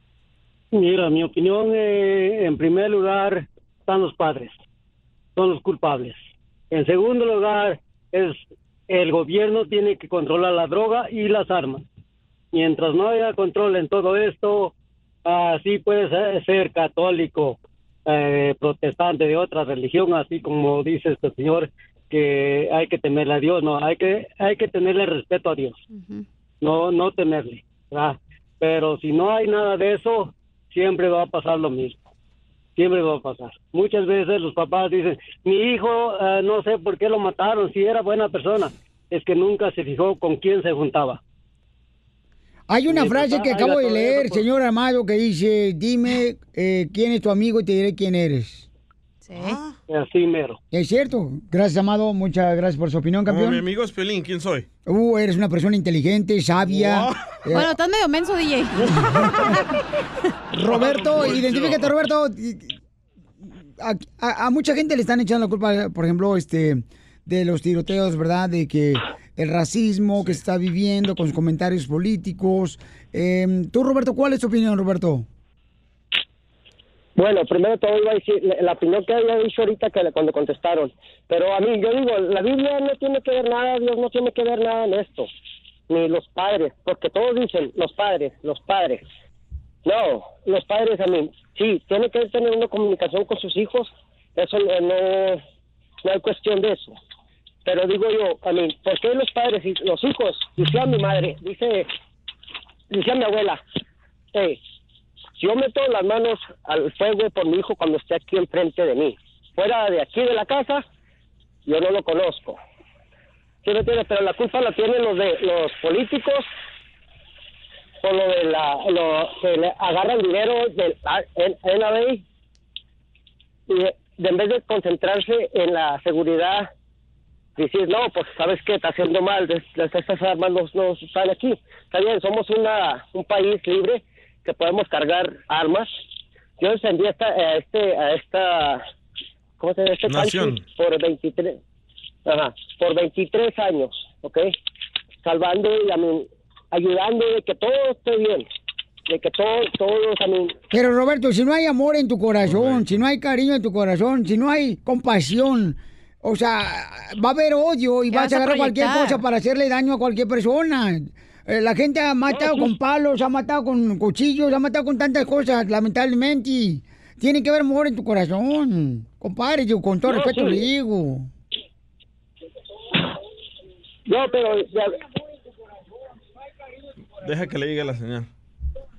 Mira, mi opinión, eh, en primer lugar, están los padres, son los culpables. En segundo lugar, es el gobierno tiene que controlar la droga y las armas. Mientras no haya control en todo esto, así puedes ser- ser católico, eh, protestante de otra religión, así como dice este señor que hay que temerle a Dios, no, hay que hay que tenerle respeto a Dios no no temerle, ¿verdad? Pero si no hay nada de eso, siempre va a pasar lo mismo. Siempre va a pasar. Muchas veces los papás dicen, mi hijo, eh, no sé por qué lo mataron, si era buena persona. Es que nunca se fijó con quién se juntaba. Hay una Mi frase papá que haya acabo de leer, por- señor Amado, que dice, dime eh, quién es tu amigo y te diré quién eres. Así mero. Es cierto. Gracias, Amado. Muchas gracias por su opinión, Como mi campeón. amigo es Piolín, ¿quién soy? Uh, eres una persona inteligente, sabia. Wow. Eh, Bueno, estás medio menso, DJ. Roberto, identifícate, Roberto. A, a- a mucha gente le están echando la culpa, por ejemplo, este, de los tiroteos, ¿verdad? De que el racismo que se está viviendo con sus comentarios políticos. Eh, Tú, Roberto, ¿cuál es tu opinión, Roberto? Bueno, primero todo iba a decir la opinión que había dicho ahorita que cuando contestaron. Pero a mí, yo digo, la Biblia no tiene que ver nada, Dios no tiene que ver nada en esto. Ni los padres, porque todos dicen los padres, los padres. No, los padres a mí, sí, tiene que tener una comunicación con sus hijos, eso no, no, no hay cuestión de eso. Pero digo yo, a mí, ¿por qué los padres y los hijos? Decía mi madre, dice, decía mi abuela, hey, si yo meto las manos al fuego por mi hijo cuando esté aquí enfrente de mí, fuera de aquí de la casa, yo no lo conozco. Pero la culpa la tienen los de los políticos por lo de la lo que agarran dinero del NRA y de, en vez de concentrarse en la seguridad decir no pues sabes qué está haciendo mal estas armas no, no están aquí. Está bien somos una un país libre que podemos cargar armas yo defendí a esta a este a esta cómo se llama este Nación. por 23 ajá, por 23 años ¿ok? salvando y a mí, ayudando de que todo esté bien de que todo todos a mí Pero Roberto, si no hay amor en tu corazón, si no hay cariño en tu corazón, si no hay compasión, o sea, va a haber odio y ¿Qué vas vas a a agarrar cualquier proyectar? cosa para hacerle daño a cualquier persona. Eh, la gente ha matado con palos, ha matado con cuchillos, ha matado con tantas cosas, lamentablemente. Tiene que haber amor en tu corazón. Compadre, yo con todo No, respeto sí. le digo. no pero ya- Deja que le llegue la señal.